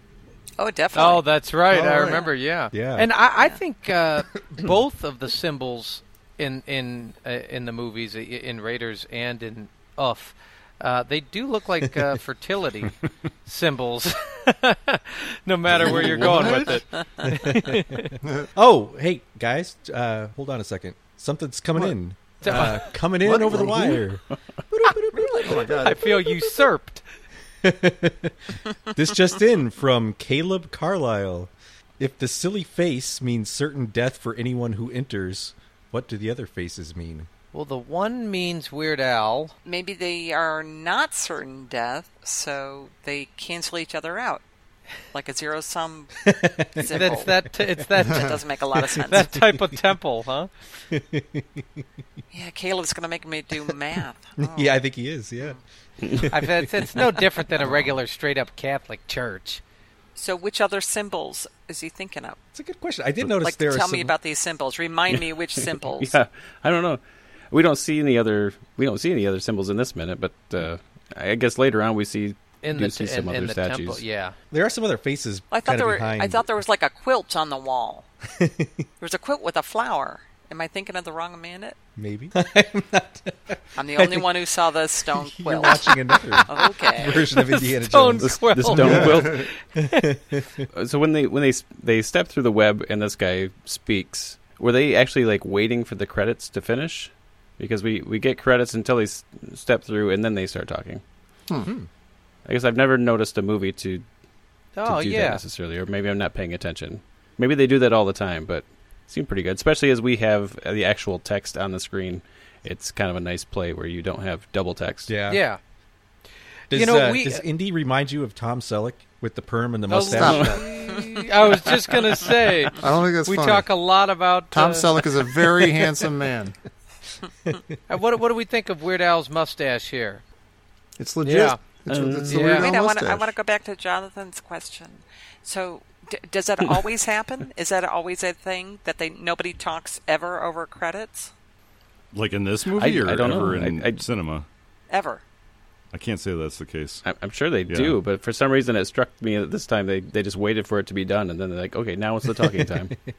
Oh, definitely. Oh, that's right. Oh, I right. remember. Yeah. Yeah. And I, I think uh, both of the symbols in in uh, in the movies, i- in Raiders and in Uff, uh, they do look like uh, fertility symbols. no matter where you're going with it. Oh, hey guys, uh, hold on a second. Something's coming What? in. Uh, coming in What? over the Who? wire. Oh my I god. feel usurped. This just in from Caleb Carlisle. If the silly face means certain death for anyone who enters, what do the other faces mean? Well, the one means Weird Al. Maybe they are not certain death, so they cancel each other out. Like a zero sum. It's that. T- it's that. That doesn't make a lot of sense. that type of temple, huh? yeah, Caleb's going to make me do math. Oh. Yeah, I think he is. Yeah. I've, it's, it's no different than a regular straight up Catholic church. So, which other symbols is he thinking of? It's a good question. I did notice like, there. Tell are me some- about these symbols. Remind me which symbols. yeah, I don't know. We don't see any other. We don't see any other symbols in this minute, but uh, I guess later on we see In do the see t- some in, other in the statues. temple, yeah. There are some other faces. I thought kind there of were. behind. I thought there was like a quilt on the wall. there was a quilt with a flower. Am I thinking of the wrong minute? maybe. I'm not. I'm the only one who saw the stone You're quilt. watching another okay. version of Indiana Stone Jones. the quilt. stone quilt. Uh, so when they when they s- they step through the web and this guy speaks, were they actually like waiting for the credits to finish? Because we we get credits until they s- step through and then they start talking. Hmm. I guess I've never noticed a movie to, to Oh do yeah. that necessarily, or maybe I'm not paying attention. Maybe they do that all the time, but it seemed pretty good, especially as we have uh, the actual text on the screen. It's kind of a nice play where you don't have double text. Yeah. Yeah. Does, You know, uh, we- does Indy remind you of Tom Selleck with the perm and the Oh, A mustache? lot- I was just gonna say. I don't think that's we funny. talk a lot about Tom uh, Selleck is a very handsome man. uh, What what do we think of Weird Al's mustache here? It's legit. Yeah. It's, it's the Yeah. Weird Al Wait, I want mustache. to. I want to go back to Jonathan's question. So, d- does that always happen? Is that always a thing that they nobody talks ever over credits? Like in this movie I- or I don't ever know. in I- I- cinema? Ever? I can't say that's the case. I- I'm sure they Yeah. do, but for some reason it struck me that this time they, they just waited for it to be done, and then they're like, okay, now it's the talking time.